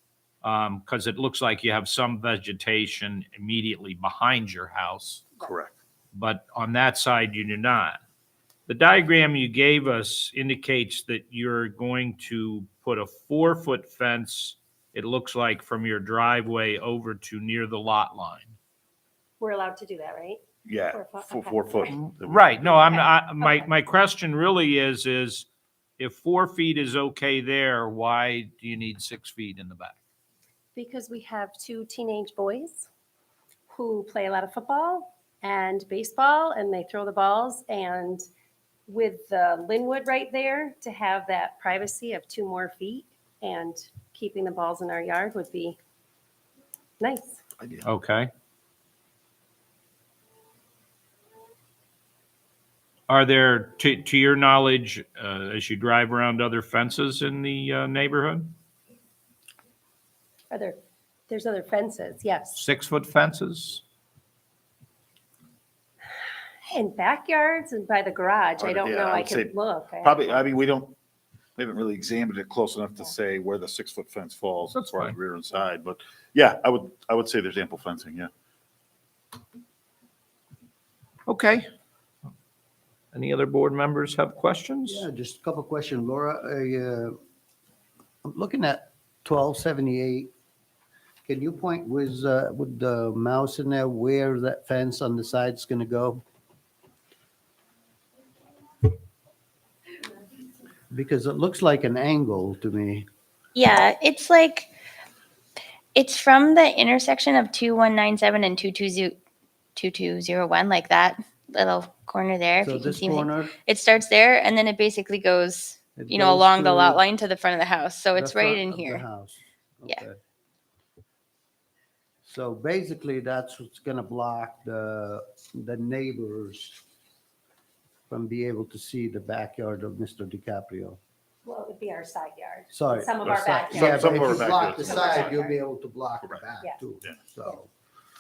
Because it looks like you have some vegetation immediately behind your house, Mm-hmm. Correct. but on that side, you do not. The diagram you gave us indicates that you're going to put a four-foot fence, it looks like, from your driveway over to near the lot line. We're allowed to do that, right? Yeah, Four foot, four, okay. four foot. Right, no, I'm, Okay, I, my, okay. my question really is, is if four feet is okay there, why do you need six feet in the back? Because we have two teenage boys who play a lot of football and baseball and they throw the balls. And with the Linwood right there, to have that privacy of two more feet and keeping the balls in our yard would be nice. Idea. Okay. Are there, to, to your knowledge, uh, as you drive around other fences in the uh, neighborhood, Are there, there's other fences, yes. six-foot fences? And backyards and by the garage, I Or, don't yeah, know, I I would say can look. I- Probably, I mean, we don't, we haven't really examined it close enough to say where the six foot fence falls. That's for fine. Rear and side, but yeah, I would, I would say there's ample fencing, yeah. Okay. Any other board members have questions? Yeah, just a couple of questions, Laura. I, uh, I'm looking at twelve seventy-eight. Can you point with, uh, with the mouse in there where that fence on the side's gonna go? Because it looks like an angle to me. Yeah, it's like it's from the intersection of 2197 and 22 2201 like that little corner there if So you can this see me. corner. It starts there and then it basically goes, it you know, goes along the to lot line to the front of the house. So the it's right front in of the here. house. Yeah. Okay. So basically, that's what's gonna block the, the neighbors from being able to see the backyard of Mr. DiCaprio. Well, it would be our side yard. Sorry. Some of That's our not- backyard. Some- Yeah, some but if of our you backyard. block the side, you'll be able to block the back Correct. too, Yeah. so.